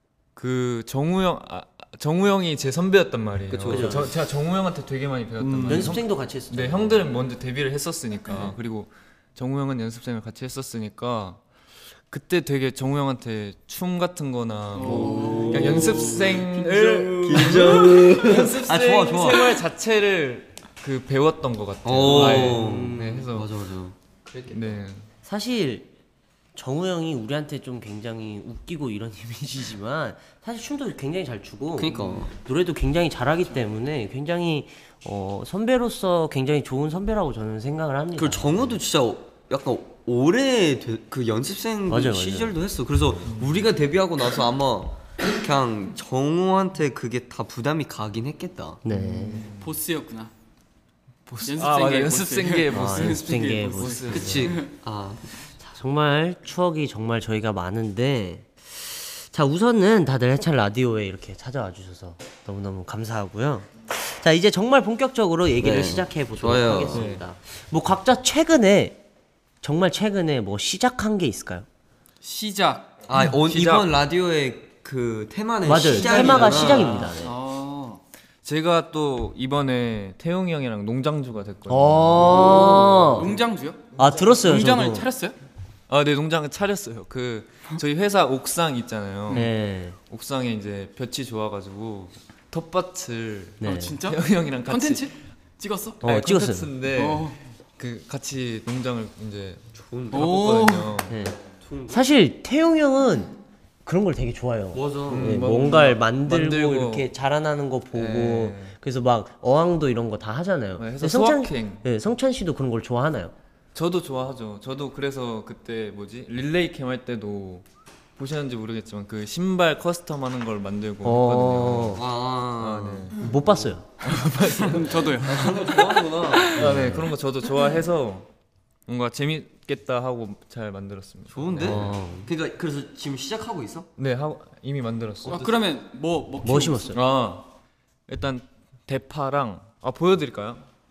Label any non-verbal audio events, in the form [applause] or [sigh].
그 정우 형 아, 정우 형이 제 선배였단 말이에요. 그쵸, 음. 그쵸. 저- 제가 정우 형한테 되게 많이 배웠단 말이에요. 연습생도 같이 했었죠. 네 형들은 먼저 데뷔를 했었으니까 네. 그리고 정우 형은 연습생을 같이 했었으니까 그때 되게 정우 형한테 춤 같은거나 뭐 그냥 연습생을 김정우. [laughs] 연습생 아, 좋아, 좋아. 생활 자체를 그 배웠던 것 같아요. 오. 음. 아예. 네 해서 맞아 맞아. 네 사실 정우 형이 우리한테 좀 굉장히 웃기고 이런 [laughs] 이미지지만 사실 춤도 굉장히 잘 추고 그니까. 노래도 굉장히 잘하기 때문에 굉장히 어, 선배로서 굉장히 좋은 선배라고 저는 생각을 합니다. 그 정우도 진짜 약간 오래 되- 그 연습생 맞아요, 맞아요. 시절도 했어. 그래서 우리가 데뷔하고 나서 아마 그냥 정우한테 그게 다 부담이 가긴 했겠다. 네. 보스였구나. 보스. 아, 맞아. 연습생계 연습생계 보스. 아, 연습생계 보스. 그치. 아 정말 추억이 정말 저희가 많은데 자 우선은 다들 해찬 라디오에 이렇게 찾아와 주셔서 너무너무 감사하고요. 자 이제 정말 본격적으로 얘기를 네. 시작해 보도록 좋아요. 하겠습니다. 뭐 각자 최근에 정말 최근에 뭐 시작한 게 있을까요? [laughs] 시작. 아, 오, 시작. 이번 라디오의 그 테마는 맞아요. 시작이잖아. 테마가 시작입니다. 네. 아, 제가 또 이번에 태용이 형이랑 농장주가 됐거든요. 음. 어. 농장주요? 아 들었어요. 농장을 저도. 차렸어요? 아, 네, 농장 차렸어요. 그 저희 회사 옥상 있잖아요. 네. 옥상에 이제 볕이 좋아가지고 텃밭을 네. 어, 진짜? 태용이 형이랑 같이 컨텐츠 찍었어? 어, 아니, 찍었어요. 컨텐츠인데 어. 그 같이 농장을 이제 좋은 오. 바꿨거든요. 네. 사실 태용 형은 그런 걸 되게 좋아해요. 맞아. 네, 뭐, 뭔가를 만들고, 만들고. 이렇게 자라나는 거 보고 네. 그래서 막 어항도 이런 거 다 하잖아요. 네, 해서 근데 소확행. 네, 성찬 씨도 그런 걸 좋아하나요? 저도 좋아하죠. 저도 그래서 그때 뭐지 릴레이 캠 할 때도 보셨는지 모르겠지만 그 신발 커스텀 하는 걸 만들고 어, 아, 못 봤어요. 음, 저도요. 했거든요. 아, 네 그런 거 저도 좋아해서 뭔가 재밌겠다 하고 잘 만들었습니다. 좋은데? 그러니까 그래서 지금 시작하고 있어? 네 하고 이미 만들었어. 아, 그러면 뭐 먹히고 뭐 심었어요? 아 일단 대파랑 아 보여드릴까요?